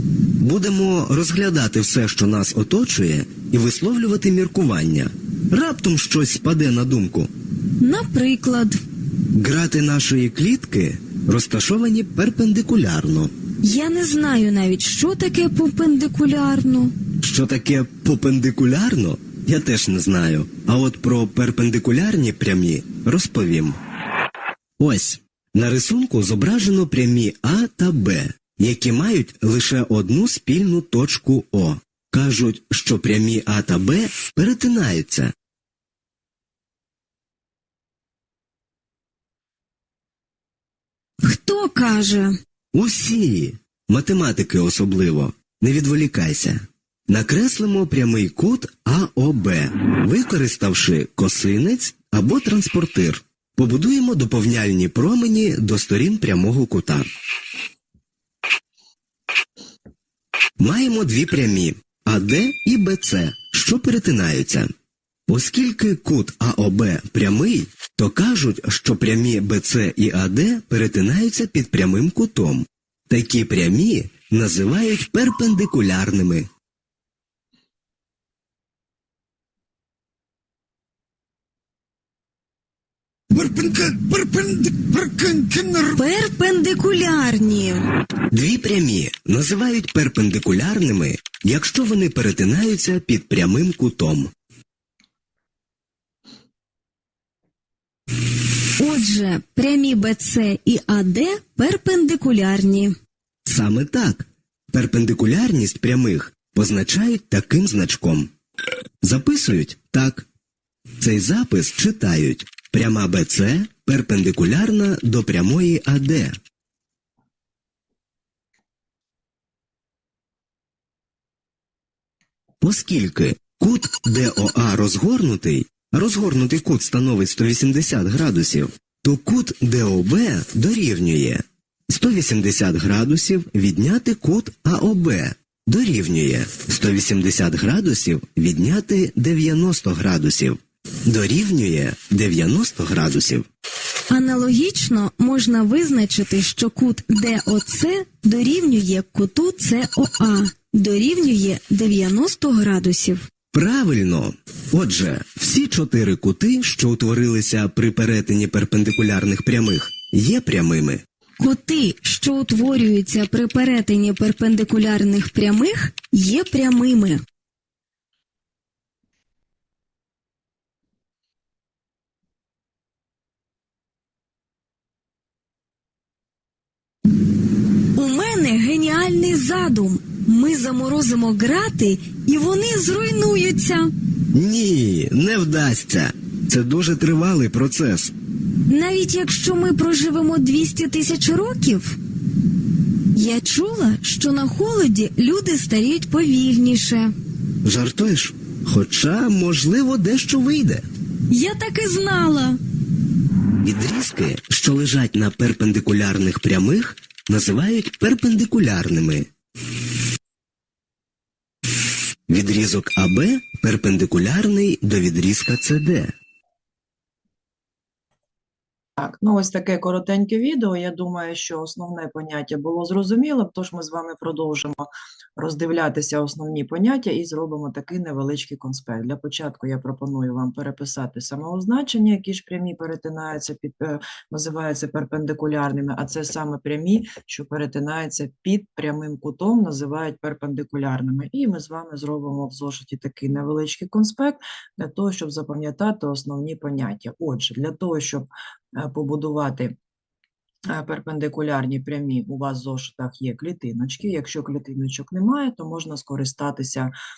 Будемо розглядати все, що нас оточує, і висловлювати міркування. Раптом щось спаде на думку. Наприклад, Грати нашої клітки розташовані перпендикулярно. Я не знаю навіть, що таке перпендикулярно. Що таке попендикулярно, я теж не знаю. А от про перпендикулярні прямі розповім. Ось на рисунку зображено прямі А та Б, які мають лише одну спільну точку О. кажуть, що прямі А та Б перетинаються. Хто каже? Усі, математики особливо, не відволікайся. Накреслимо прямий кут АОБ, використавши косинець або транспортир. Побудуємо доповняльні промені до сторін прямого кута. Маємо дві прямі АД і БЦ, що перетинаються. Оскільки кут АОБ прямий, то кажуть, що прямі БЦ і АД перетинаються під прямим кутом. Такі прямі називають перпендикулярними. Перпендикулярні. Дві прямі називають перпендикулярними, якщо вони перетинаються під прямим кутом. Отже, прямі БЦ і АД перпендикулярні. Саме так. Перпендикулярність прямих позначають таким значком. Записують так. Цей запис читають. Пряма БЦ перпендикулярна до прямої АД. Оскільки кут ДОА розгорнутий, розгорнутий кут становить 180 градусів, то кут ДОБ дорівнює 180 градусів відняти кут АОБ дорівнює 180 градусів відняти 90 градусів дорівнює 90 градусів. Аналогічно можна визначити, що кут ДОЦ дорівнює куту СОА, дорівнює 90 градусів. Правильно. Отже, всі чотири кути, що утворилися при перетині перпендикулярних прямих, є прямими. Кути, що утворюються при перетині перпендикулярних прямих, є прямими. У мене геніальний задум. Ми заморозимо грати, і вони зруйнуються. Ні, не вдасться. Це дуже тривалий процес. Навіть якщо ми проживемо 200 тисяч років. Я чула, що на холоді люди старіють повільніше. Жартуєш? Хоча, можливо, дещо вийде. Я так і знала. Відрізки, що лежать на перпендикулярних прямих, називають перпендикулярними. Відрізок АБ перпендикулярний до відрізка СД. Так, ну ось таке коротеньке відео. Я думаю, що основне поняття було зрозуміло, тож ми з вами продовжимо роздивлятися основні поняття і зробимо такий невеличкий конспект. Для початку я пропоную вам переписати самоозначення, які ж прямі перетинаються під е, називаються перпендикулярними, а це саме прямі, що перетинаються під прямим кутом, називають перпендикулярними. І ми з вами зробимо в зошиті такий невеличкий конспект для того, щоб запам'ятати основні поняття. Отже, для того, щоб е, побудувати е, перпендикулярні прямі, у вас зошитах є клітиночки. Якщо клітиночок немає, то можна скористатися